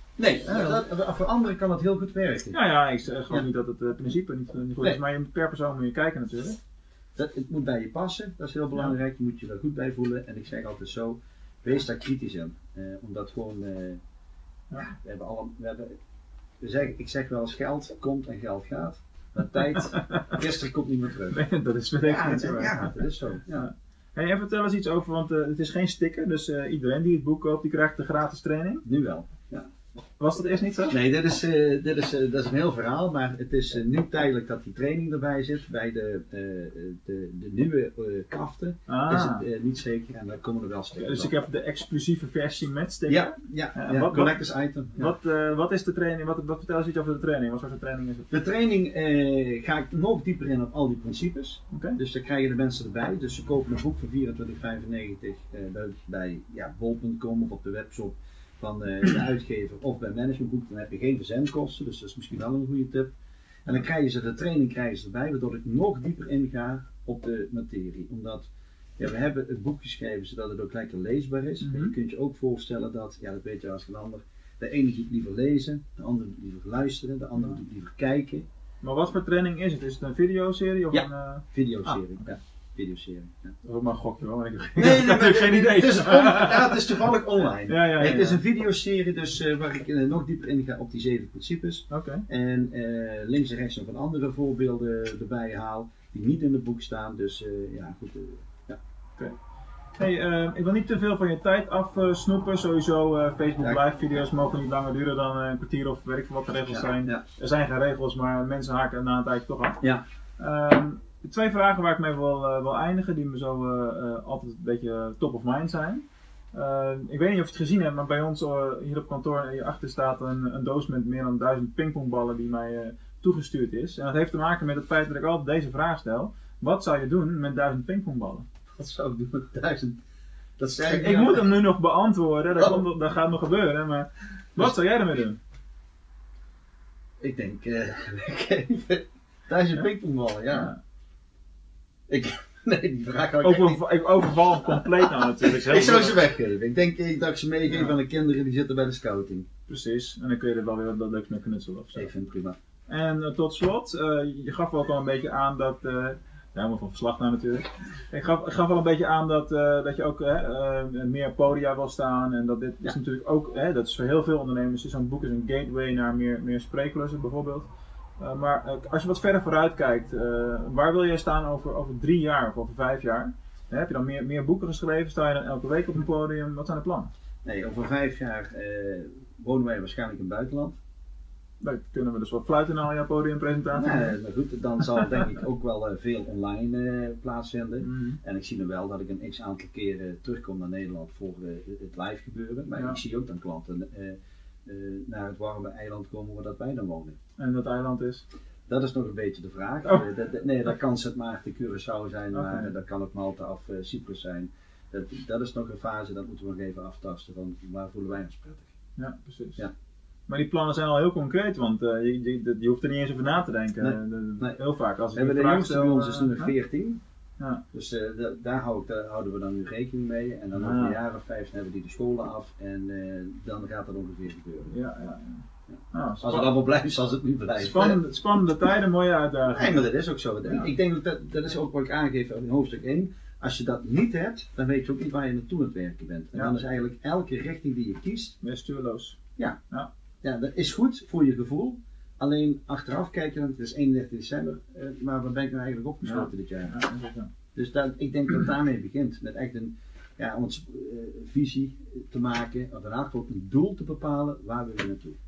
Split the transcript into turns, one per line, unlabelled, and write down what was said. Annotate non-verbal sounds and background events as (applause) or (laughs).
nee,
Ja.
dat, dat- voor anderen kan dat heel goed werken.
Ja, ja, ik zeg gewoon niet dat het eh, principe niet, niet goed
Nee.
is. Maar je, moet- per persoon moet je kijken natuurlijk.
Dat, het moet bij je passen, dat is heel belangrijk. Je moet je er goed bij voelen. En ik zeg altijd zo, wees daar kritisch in. Eh, omdat gewoon, eh, ja, we hebben alle, we hebben, zeggen, ik zeg wel eens geld komt en geld gaat. Maar tijd, (laughs) gisteren komt niet meer terug.
Nee, dat is betekent
Ja,
niet zo. erg.
ja, dat is zo. Ja.
Hey, en vertel eens iets over, want eh, het is geen sticker, dus eh, iedereen die het boek koopt, die krijgt de gratis training.
Nu wel.
Was dat eerst niet zo?
Nee, dit is, eh, dit is, eh, dat is een heel verhaal, maar het is eh, nu tijdelijk dat die training erbij zit. Bij de, de, de nieuwe kaften
Ah,
is het niet zeker en daar komen er wel stickers
dus ik heb de exclusieve versie met sticker.
Ja, ja,
wat-
collectors item. ja.
Wat, wat is de training? Wat, wat vertel eens iets over de training? Wat soort training is het?
De training ga ik nog dieper in op al die principes.
Oké.
Dus daar krijgen de mensen erbij. Dus ze kopen een boek voor 24,95 eh, bij, bij ja, bol.com of op de webshop van eh, de (clears throat) uitgever of bij Managementboek. Dan heb je geen verzendkosten, dus dat is misschien wel een goede tip. En dan krijgen ze de training krijgen ze erbij, waardoor ik nog dieper inga op de materie. Omdat ja, we hebben het boek geschreven zodat het ook lekker leesbaar is.
Mhm.
Je kunt je ook voorstellen dat, ja dat weet je als geen ander, De ene doet liever lezen, de andere doet liever luisteren, de andere
Ja.
doet liever kijken.
Maar wat voor training is het? Is het een videoserie of
Ja.
een... eh,
Videoserie,
Ah,
ja. Videoserie. Ja.
Dat is ook maar een gokje hoor, want ik,
Nee, (laughs)
heb
nee, maar-
geen idee.
Het is, on- ja, het is toevallig online.
Ja, ja, ja,
Het is
ja.
een videoserie dus, eh, waar ik eh, nog dieper in ga op die zeven principes.
Oké.
En eh, links en rechts nog een andere voorbeelden erbij haal die niet in het boek staan. Dus ja, goed. eh,
Hey, eh, ik wil niet te veel van je tijd afsnoepen. Sowieso, Facebook
Ja.
live video's mogen niet langer duren dan een kwartier of weet ik veel wat de regels
ja,
zijn.
Ja,
Er zijn geen regels, maar mensen haken na een tijdje toch af.
ja.
Twee vragen waar ik mee wil, wil eindigen, die me zo eh, eh, altijd een beetje top of mind zijn. Ik weet niet of je het gezien hebt, maar bij ons hier op kantoor hierachter staat een, een doos met meer dan duizend pingpongballen die mij toegestuurd is. En dat heeft te maken met het feit dat ik altijd deze vraag stel. Wat zou je doen met duizend pingpongballen?
Wat zou ik doen met duizend? Dat zei
Ik, ik moet hem nu nog beantwoorden, dat,
Oh.
komt, dat gaat nog gebeuren, maar wat zou jij ermee doen?
Ik denk, (laughs) even, duizend
Ja?
pingpongballen, ja. Ik, (laughs) nee, die vraag had ik niet.
Ik overval hem compleet nou natuurlijk. Heel
Ik zou ze weggeven. Ik denk eh, dat ik ze meegeef
Ja.
aan de kinderen die zitten bij de scouting.
Precies, en dan kun je er wel weer wat leuks mee knutselen of zo.
Ik vind het prima.
En eh, tot slot, eh, je gaf ook al een beetje aan dat. eh ja, helemaal van verslag naar natuurlijk. Ik gaf, ik gaf al een beetje aan dat, dat je ook meer podia wil staan. En dat dit is natuurlijk ook, hè, dat is voor heel veel ondernemers, zo'n boek is een gateway naar meer, meer spreekklussen bijvoorbeeld. Eh, maar eh, als je wat verder vooruit kijkt, eh, waar wil jij staan over, over drie jaar of over vijf jaar? Heb je dan meer, meer boeken geschreven? Sta je dan elke week op een podium? Wat zijn de plannen?
Nee, over vijf jaar wonen wij waarschijnlijk in het buitenland.
Dan kunnen we dus wat fluiten naar jouw podiumpresentatie.
Nee, maar goed, dan zal denk ik ook wel veel online plaatsvinden.
Mhm.
En ik zie nu wel dat ik een x aantal keren terugkom naar Nederland voor het live gebeuren. Maar
Ja.
ik zie ook dan klanten naar het warme eiland komen waar dat wij dan wonen.
En dat eiland is?
Dat is nog een beetje de vraag.
Oh.
Eh, dat, nee, dat kan Sint Maarten, Curaçao zijn, maar dat kan ook Malta of eh, Cyprus zijn. Dat, dat is nog een fase, dat moeten we nog even aftasten. Van waar voelen wij ons prettig?
Ja, precies.
Ja.
Maar die plannen zijn al heel concreet, want eh, je, je, je hoeft er niet eens over na te denken.
Nee.
Eh, de-
Nee.
Heel vaak als die
de jongste bij ons is nu
eh,
nog
hè?
14.
Ja.
Dus eh, da- daar, houden we dan nu rekening mee. En dan over een jaar of vijf hebben die de scholen af. En eh, dan gaat dat ongeveer gebeuren.
Ja, ja, ja. Nou,
Als het allemaal blijft zoals het nu blijft.
spannende, spannende tijden, mooie uitdagingen.
Nee, maar dat is ook zo.
Ja.
Ik denk dat, dat dat is ook wat ik aangeef in hoofdstuk 1. Als je dat niet hebt, dan weet je ook niet waar je naartoe aan het werken bent. En
Ja.
dan is eigenlijk elke richting die je kiest,
Meer stuurloos.
ja, dat is goed voor je gevoel. Alleen achteraf kijk je dan, het is 31 december, eh, maar waar ben ik nou eigenlijk opgesloten dit jaar? Dus dat, ik denk dat het daarmee begint. Met echt een, ja, het, eh, visie te maken, of daarna ook een doel te bepalen waar we naartoe.